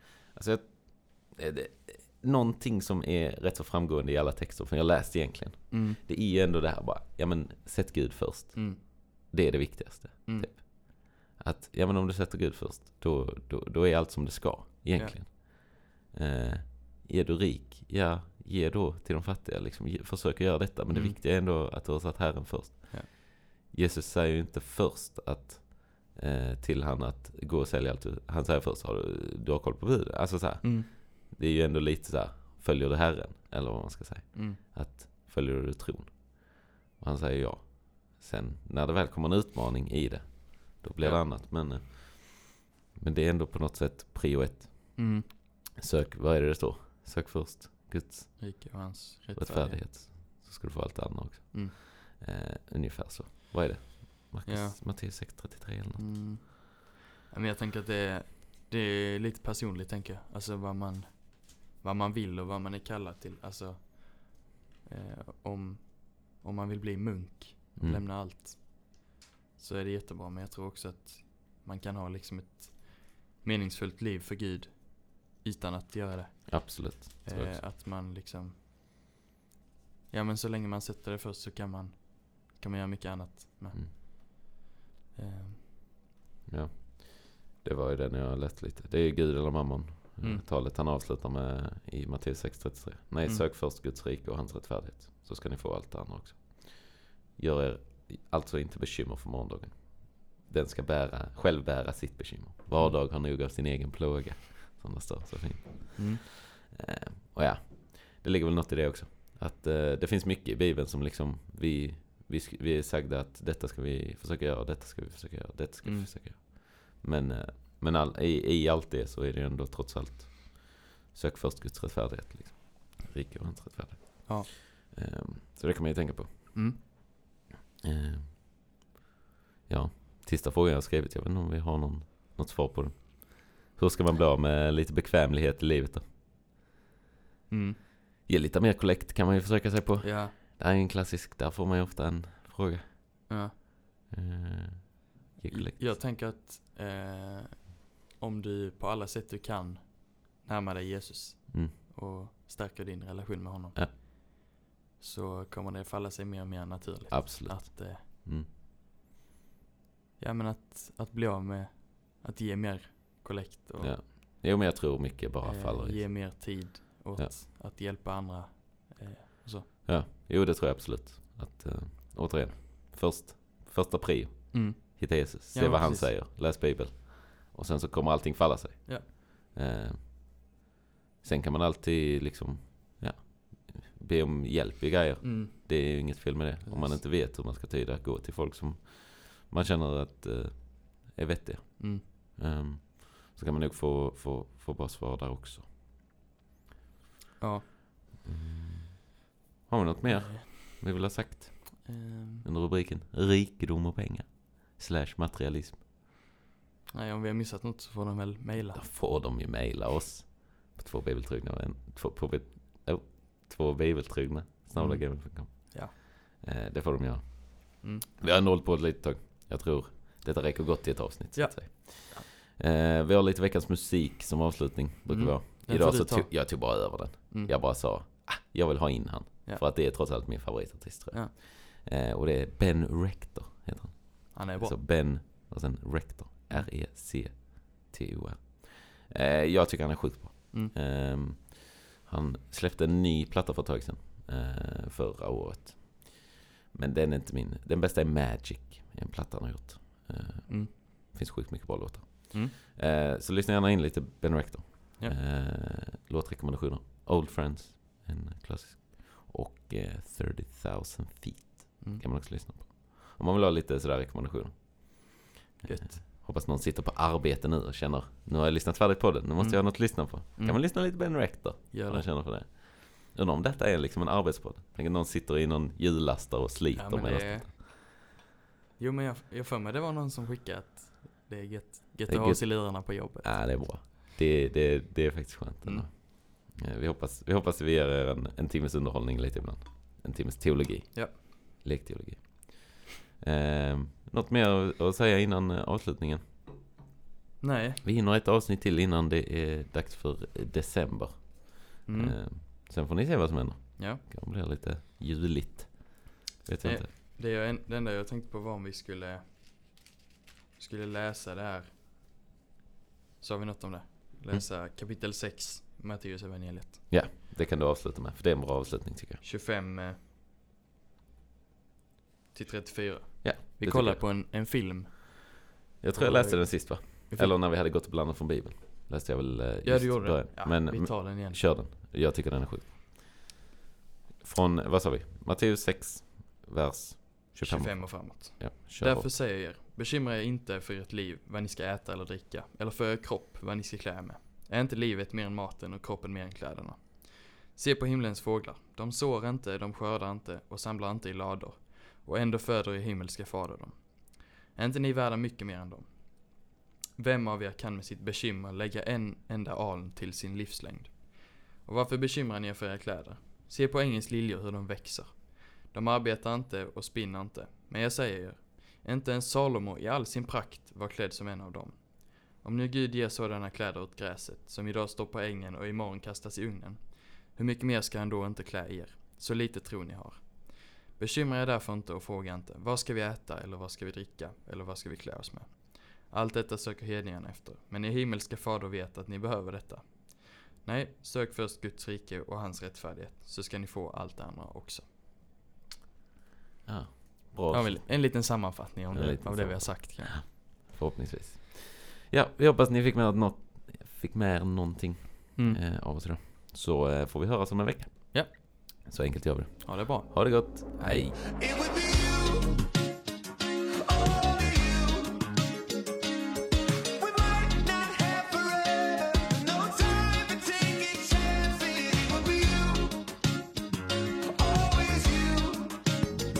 alltså jag, det, det, Någonting som är rätt så framgående i alla texter som jag läst egentligen. mm, Det är ju ändå det här bara, ja men sätt Gud först. mm, Det är det viktigaste. mm, Typ. Att, ja men om du sätter Gud först, då, då, då är allt som det ska egentligen. Eh, är du rik, ja, ge då till de fattiga. Liksom, ge, försök att göra detta. Men det Mm. viktiga är ändå att du har satt Herren först. Ja. Jesus säger ju inte först att, eh, till han att gå och sälja allt. du- Han säger först, har du, du har koll på bud. Alltså så här, mm, det är ju ändå lite så här, följer du Herren? Eller vad man ska säga. mm, Följer du tron? Och han säger ja. Sen när det väl kommer en utmaning i det, då blir det Ja. annat. Men, eh, men det är ändå på något sätt prio ett. mm. Sök, vad är det det står? Sök först Guds Rike och hans rättfärdighet. rättfärdighet. Så ska du få allt annat också. Mm. Eh, ungefär så. Vad är det? Marcus, Ja. Matteus 6.33 eller något. Mm. Ja, Men jag tänker att det är, det är lite personligt tänker jag. Alltså vad man, vad man vill och vad man är kallad till. Alltså eh, om, om man vill bli munk och Mm. lämna allt så är det jättebra. Men jag tror också att man kan ha liksom ett meningsfullt liv för Gud utan att göra det. Mm. Absolut. tror jag Eh, också. att man liksom... Ja men så länge man sätter det först så kan man, kan man göra mycket annat med. Mm. Eh, Ja. Det var ju den jag lät lite. Det är ju Gud eller mammon. eh, Mm. Talet han avslutar med i Matteus 6.33. Nej, Mm. sök först Guds rike och hans rättfärdighet. Så ska ni få allt det andra också. Gör er alltså inte bekymmer för morgondagen. Den ska bära, själv bära sitt bekymmer. Var dag har nog av sin egen plåga. Som det står så fint. mm. Eh, och ja, det ligger väl något i det också. Att eh, det finns mycket i Bibeln som liksom vi, vi, sk- vi är sagda att detta ska vi försöka göra, detta ska vi försöka göra, detta ska vi Mm. försöka göra. Men, eh, men all, i, i allt det så är det ju ändå trots allt sök först Guds rättfärdighet. Liksom. Rike och hans rättfärdighet. Ja. Eh, så det kan man ju tänka på. Mm. Eh, ja, sista frågan jag har skrivit, jag vet inte om vi har någon, något svar på den. Hur ska man bli av med lite bekvämlighet i livet då? Mm. Ge lite mer kollekt kan man ju försöka sig på. Ja. Det här är en klassisk, där får man ju ofta en fråga. ja. Eh, ge kollekt. Jag tänker att eh, om du på alla sätt du kan närmar dig Jesus Mm. och stärker din relation med honom. Ja. Så kommer det falla sig mer och mer naturligt. Absolut. Att, eh, Mm. ja, men att, att bli av med, att ge mer kollekt och Ja. Jo men jag tror mycket bara faller eh, i. ge mer tid åt Ja. att hjälpa andra. Eh, och så. Ja. Jo det tror jag absolut. Att, eh, återigen, först, första prio, Mm. hitta Jesus, se Ja, men vad han precis. säger, läs bibeln. Och sen så kommer allting falla sig. Ja. Eh, sen kan man alltid liksom, ja, be om hjälp i grejer. Mm. Det är ju inget fel med det. Om man Precis. inte vet hur man ska tyda, gå till folk som man känner att eh, är vettiga. Mm. Ehm, så kan man nog få, få, få bra svar där också. Ja. Har vi något mer Eh, vi vill ha sagt ehm, under rubriken rikedom och pengar? Slash materialism. nej, om vi har missat något så får de väl mejla. Då får de ju mejla oss. På två bibeltrogna och en, två, på, bi- oh, två bibeltrogna. Snabblagamel.com. Mm. Ja. Eh, det får de göra. Mm. Vi har ändå hållit på ett litet tag. Jag tror detta räcker gott i ett avsnitt. Så Ja. att säga. Eh, vi har lite veckans musik som avslutning. Brukar Mm. vi ha. Den Idag får så typ- du ta. tog, jag tog bara över den. Mm. Jag bara sa, ah, jag vill ha in han. Ja. För att det är trots allt min favoritartist tror jag. Eh, och det är Ben Rector heter han. Han är bra. Alltså Ben och sen Rector. E R-E-C-T-O-R. Eh, jag tycker han är sjukt bra. Mm. Ehm, han släppte en ny platta för ett tag sedan. Eh, förra året. Men den är inte min. Den bästa är Magic. En platta han har gjort. Eh, Mm. det finns sjukt mycket bra låtar. Mm. Eh, så lyssna gärna in lite Ben Rector. Ja. Eh, låtrekommendationer. Old Friends, en klassisk. Och eh, 30,000 feet Mm. kan man också lyssna på. Om man vill ha lite sådär rekommendationer. Eh, Gött. Hoppas någon sitter på arbete nu och känner nu har jag lyssnat färdigt på den, nu måste Mm. jag ha något att lyssna på. Kan Mm. man lyssna lite på en Rector? Gör Om man det. känner för det. Undrar om detta är liksom en arbetspodd? Tänk att någon sitter i någon hjullastare och sliter Ja, med men det. det... Jo men jag, jag för mig det var någon som skickade att det är gött, gött Det är att ha gött. oss i lirarna på jobbet. Ja, Äh, det är bra. Det, det, det är faktiskt skönt ändå. Mm. Eh, Vi hoppas, vi hoppas vi ger er en, en timmes underhållning lite ibland. En timmes teologi. Ja. Lekteologi. Eh, något mer att- att säga innan eh, avslutningen? Nej. Vi hinner ett avsnitt till innan det är dags för eh, december. Mm. Eh, sen får ni se vad som händer. Ja. Det kan bli lite juligt. Vet jag Eh. inte. Det, jag, en- det enda jag tänkte på var om vi skulle, skulle läsa det här. Sa vi något om det? Läsa Mm. kapitel 6, Matteus evangeliet. Det kan du avsluta med, för det är en bra avslutning tycker jag. 25 eh, till 34. Ja, Vi det kollar tycker på en, en film. Jag tror jag läste den sist va? Vi fick- Eller när vi hade gått och blandat från Bibeln. Läste jag väl eh, just Ja du gjorde början. det. Ja, Men vi tar den igen. Kör den. Jag tycker den är sjuk. Från, vad sa vi? Matteus 6, vers 25. 25 och framåt. Ja, kör Därför hårt. säger jag er, bekymra er inte för ert liv, vad ni ska äta eller dricka, eller för er kropp, vad ni ska klä er med. Är inte livet mer än maten och kroppen mer än kläderna? Se på himlens fåglar, de sår inte, de skördar inte och samlar inte i lador, och ändå föder er himmelska fader dem. Är inte ni värda mycket mer än dem? Vem av er kan med sitt bekymmer lägga en enda aln till sin livslängd? Och varför bekymrar ni er för era kläder? Se på ängens liljor hur de växer. De arbetar inte och spinner inte, men jag säger er, Inte ens Salomo i all sin prakt var klädd som en av dem. Om nu Gud ger sådana kläder åt gräset, som idag står på ängen och imorgon kastas i ugnen, hur mycket mer ska han då inte klä er? Så lite tro ni har. Bekymra er därför inte och fråga inte, vad ska vi äta eller vad ska vi dricka eller vad ska vi klä oss med? Allt detta söker hedningarna efter, men er himmelska fader vet att ni behöver detta. Nej, sök först Guds rike och hans rättfärdighet, så ska ni få allt det andra också. Ja. Ja, Bra, väl, en liten sammanfattning om En det, liten av det vi har sagt. kanske. förhoppningsvis. Ja, vi hoppas ni fick med, något, fick med er någonting Mm. eh, av oss idag. Så eh, får vi höras om en vecka. Ja. Så enkelt gör vi det. Ha det bra. Ha det gott. Hej. It would be you, only